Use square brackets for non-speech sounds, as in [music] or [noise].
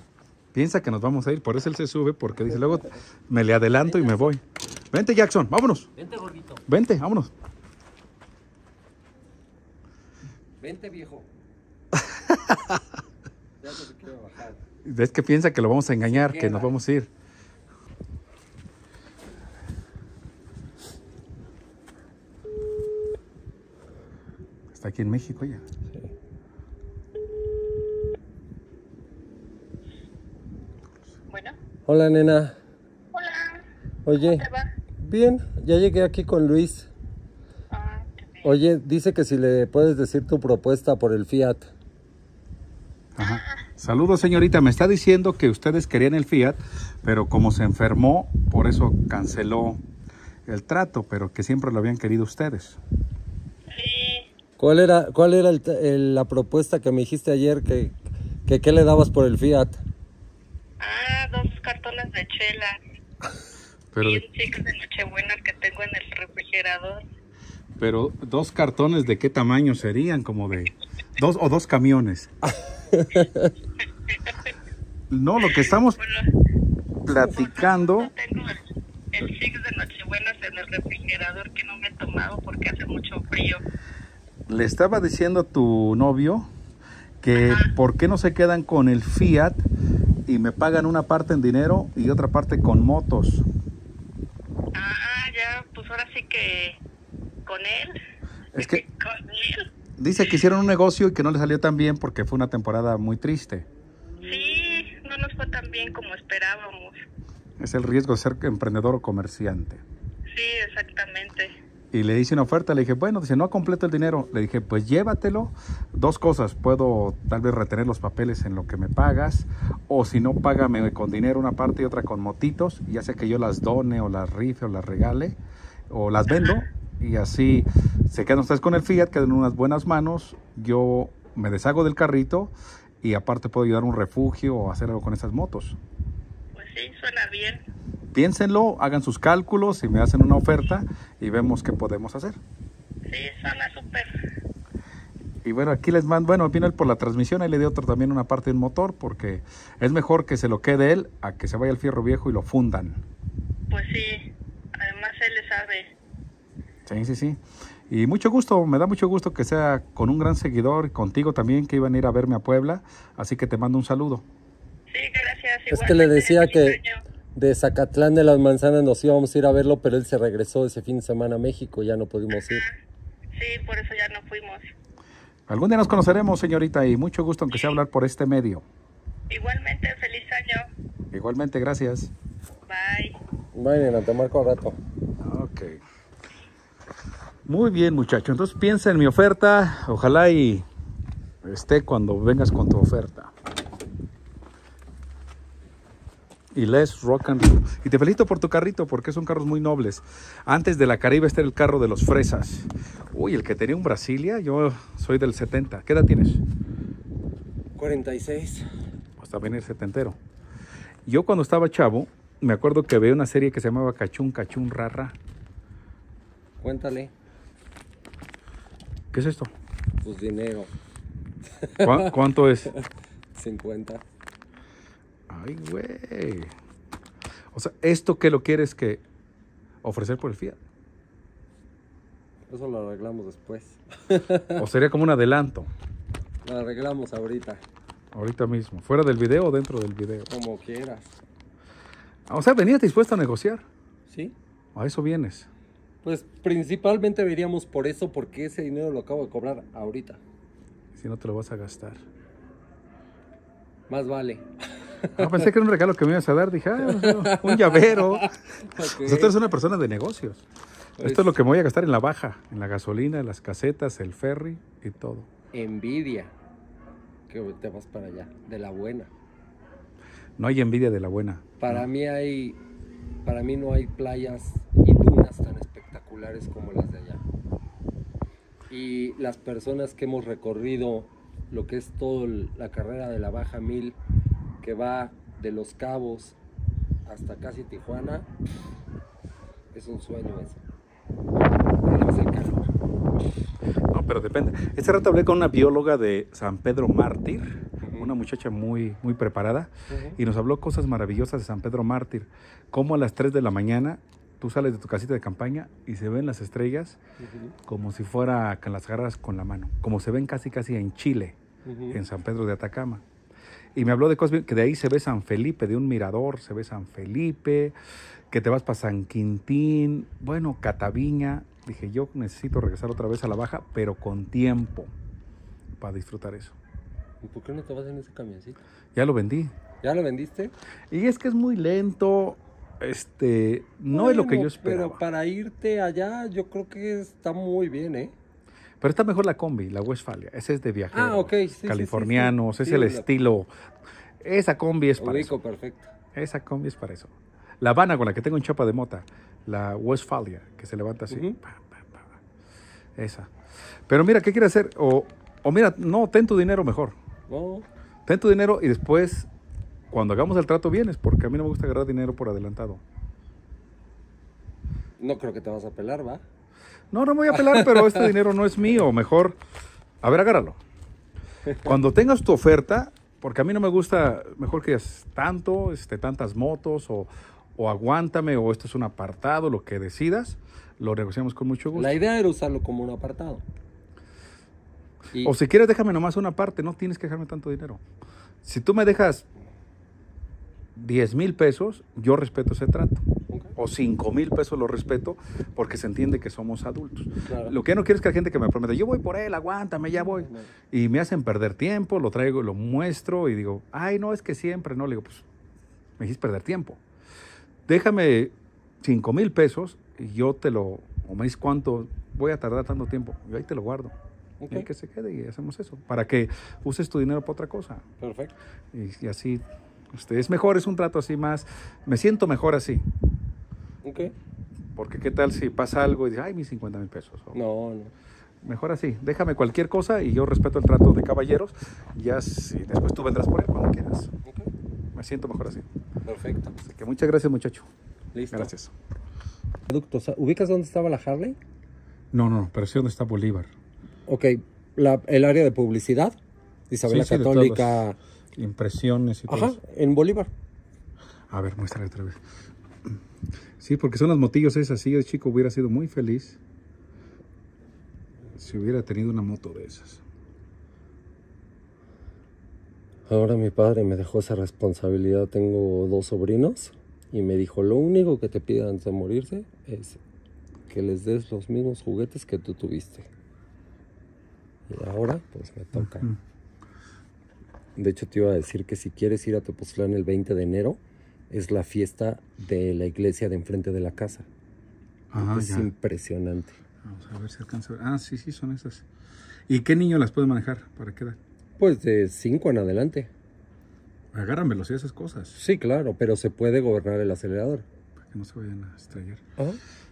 Piensa que nos vamos a ir. Por eso él se sube, porque dice, luego me le adelanto y me voy. Vente, Jackson, vámonos. Vente, gordito. Vente, vámonos. Vente, viejo. Ya no se quiere bajar. Es que piensa que lo vamos a engañar, que nos vamos a ir. Está aquí en México ya. Bueno, Hola, nena. hola, Oye, ¿te va? bien, ya llegué aquí con Luis. Ah, qué bien. Oye, dice que si le puedes decir tu propuesta por el Fiat. Saludos, señorita. Me está diciendo que ustedes querían el Fiat, pero como se enfermó, por eso canceló el trato, pero que siempre lo habían querido ustedes. Sí, ¿Cuál era, cuál era el- el- la propuesta que me dijiste ayer que, que qué le dabas por el Fiat? ah, dos cartones de chela Pero, y un chicle de Nochebuena que tengo en el refrigerador. pero dos cartones de qué tamaño serían, como de dos o dos camiones. [laughs] No, lo que estamos Bueno, platicando. no tengo el, el chicle de Nochebuena en el refrigerador que no me he tomado porque hace mucho frío. Le estaba diciendo a tu novio que por qué no se quedan con el Fiat y me pagan una parte en dinero y otra parte con motos. Ah, ya, pues ahora sí que con él. Es que [laughs] Con él. Dice que hicieron un negocio y que no le salió tan bien porque fue una temporada muy triste. Sí, no nos fue tan bien como esperábamos. Es el riesgo de ser emprendedor o comerciante. Sí, exactamente. Y le hice una oferta, le dije, bueno, dice, no completo el dinero. Le dije, pues llévatelo. Dos cosas, puedo tal vez retener los papeles en lo que me pagas, o si no, págame con dinero una parte y otra con motitos, ya sea que yo las done o las rife o las regale, o las vendo, y así se quedan ustedes con el Fiat, quedan en unas buenas manos, yo me deshago del carrito y aparte puedo ayudar a un refugio o hacer algo con esas motos. Pues sí, suena bien. Piénsenlo, hagan sus cálculos y me hacen una oferta y vemos qué podemos hacer. Sí, suena súper. Y bueno, aquí les mando, bueno, vino él por la transmisión, ahí le dio otro también una parte del motor, porque es mejor que se lo quede él a que se vaya al fierro viejo y lo fundan. Pues sí, además él le sabe. Sí, sí, sí. Y mucho gusto, me da mucho gusto que sea con un gran seguidor, y contigo también, que iban a ir a verme a Puebla, así que te mando un saludo. Sí, gracias. Es que le igualmente, decía que de Zacatlán de las Manzanas nos íbamos a ir a verlo, pero él se regresó ese fin de semana a México, ya no pudimos ir. Sí, por eso ya no fuimos. Algún día nos conoceremos, señorita, y mucho gusto, aunque sea hablar por este medio. Igualmente, feliz año. Igualmente, gracias. Bye. Bueno, te marco al rato. Ok. Muy bien, muchacho. Entonces piensa en mi oferta. Ojalá y esté cuando vengas con tu oferta. Y les rock and roll. Y te felicito por tu carrito porque son carros muy nobles. Antes de la Caribe este era el carro de los fresas. Uy, el que tenía un Brasilia, yo soy del 70. ¿Qué edad tienes? 46. Pues también el setentero. Yo cuando estaba chavo, me acuerdo que veía una serie que se llamaba Cachún, Cachún, Rara. Cuéntale. ¿Qué es esto? Pues dinero. ¿Cuá- ¿Cuánto es? [laughs] 50. Ay, güey. O sea, ¿esto qué lo quieres que ofrecer por el Fiat? Eso lo arreglamos después. [laughs] ¿O sería como un adelanto? Lo arreglamos ahorita, Ahorita mismo. ¿Fuera del video o dentro del video? como quieras. O sea, venías dispuesto a negociar. ¿Sí? A eso vienes. Pues principalmente veríamos por eso, porque ese dinero lo acabo de cobrar ahorita. Si no te lo vas a gastar. Más vale. Ah, pensé que era un regalo que me ibas a dar. Dije, ah, un llavero. Ok. O sea, tú eres una persona de negocios. Esto es lo que me voy a gastar en la baja, en la gasolina, en las casetas, el ferry y todo. Envidia. Que te vas para allá, de la buena. No hay envidia de la buena. Para mí hay, para mí no hay playas y dunas tan como las de allá. Y las personas que hemos recorrido lo que es toda la carrera de la Baja Mil, que va de Los Cabos hasta casi Tijuana, es un sueño eso. Además el calor. No, pero depende. Este rato hablé con una bióloga de San Pedro Mártir, una muchacha muy, muy preparada, y nos habló cosas maravillosas de San Pedro Mártir. Como a las 3 de la mañana tú sales de tu casita de campaña y se ven las estrellas como si fuera con las garras con la mano, como se ven casi casi en Chile, en San Pedro de Atacama. Y me habló de cosas que de ahí se ve San Felipe, de un mirador, se ve San Felipe, que te vas para San Quintín, bueno, Cataviña. Dije, yo necesito regresar otra vez a la baja, pero con tiempo para disfrutar eso. ¿Y por qué no te vas en ese camioncito? Ya lo vendí. ¿Ya lo vendiste? Y es que es muy lento, este, no es lo que yo esperaba. Pero para irte allá, yo creo que está muy bien, ¿eh? Pero está mejor la combi, la Westfalia. Ese es de viajeros. Ah, ok, sí, Californianos, sí. es el la- estilo. Esa combi es para eso. perfecto. Esa combi es para eso. La Habana con la que tengo en chapa de mota, la Westfalia, que se levanta así. Ujú. pa, pa, pa. Esa. Pero mira, ¿qué quieres hacer? O, o mira, no, ten tu dinero mejor. No, Ten tu dinero y después, cuando hagamos el trato, vienes, porque a mí no me gusta agarrar dinero por adelantado. no creo que te vas a pelar, ¿va? No, no me voy a pelar, pero este [laughs] dinero no es mío. Mejor, a ver, agárralo. Cuando tengas tu oferta, porque a mí no me gusta, mejor que es tanto, este, tantas motos, o, o aguántame, o esto es un apartado, lo que decidas, lo negociamos con mucho gusto. La idea era usarlo como un apartado. Y- O si quieres, déjame nomás una parte, no tienes que dejarme tanto dinero. Si tú me dejas 10 mil pesos, yo respeto ese trato. O 5 mil pesos lo respeto porque se entiende que somos adultos. Claro. Lo que no quiero es que la gente que me promete, yo voy por él, aguántame, ya voy. No. Y me hacen perder tiempo, lo traigo, lo muestro y digo, ay, no, es que siempre, no, le digo, pues me hiciste perder tiempo. Déjame 5 mil pesos y yo te lo, o me dices cuánto, voy a tardar tanto tiempo, yo ahí te lo guardo. Ok. Y que se quede y hacemos eso, para que uses tu dinero para otra cosa. Perfecto. Y, y así, este, es mejor, es un trato así más, me siento mejor así. Ok. Porque qué tal si pasa algo y dices, ay, mis 50 mil pesos. O, No, no. Mejor así, déjame cualquier cosa y yo respeto el trato de caballeros. Ya si después tú vendrás por él cuando quieras. Ok. Me siento mejor así. Perfecto. Así que muchas gracias, muchacho. Listo. Gracias. Productos. ¿Ubicas dónde estaba la Harley? No, no, pero sí dónde está Bolívar. Ok. La- el área de publicidad. Isabel la Sí, sí, de Católica. Impresiones y todo Ajá, eso. en Bolívar. A ver, muéstrale otra vez. Sí, porque son las motillos esas. Sí, el chico hubiera sido muy feliz si hubiera tenido una moto de esas. Ahora mi padre me dejó esa responsabilidad. Tengo dos sobrinos y me dijo, lo único que te pidan antes de morirse es que les des los mismos juguetes que tú tuviste. Y ahora pues me toca. De hecho te iba a decir que si quieres ir a Tepoztlán el 20 de enero, es la fiesta de la iglesia de enfrente de la casa. Ah, es ya. impresionante. Vamos a ver si alcanza a ver. Ah, sí, sí, son esas. ¿Y qué niño las puede manejar? ¿Para qué edad? Pues de 5 en adelante. Agarran velocidad esas cosas, Sí, claro, pero se puede gobernar el acelerador. para que no se vayan a estrellar. Ajá.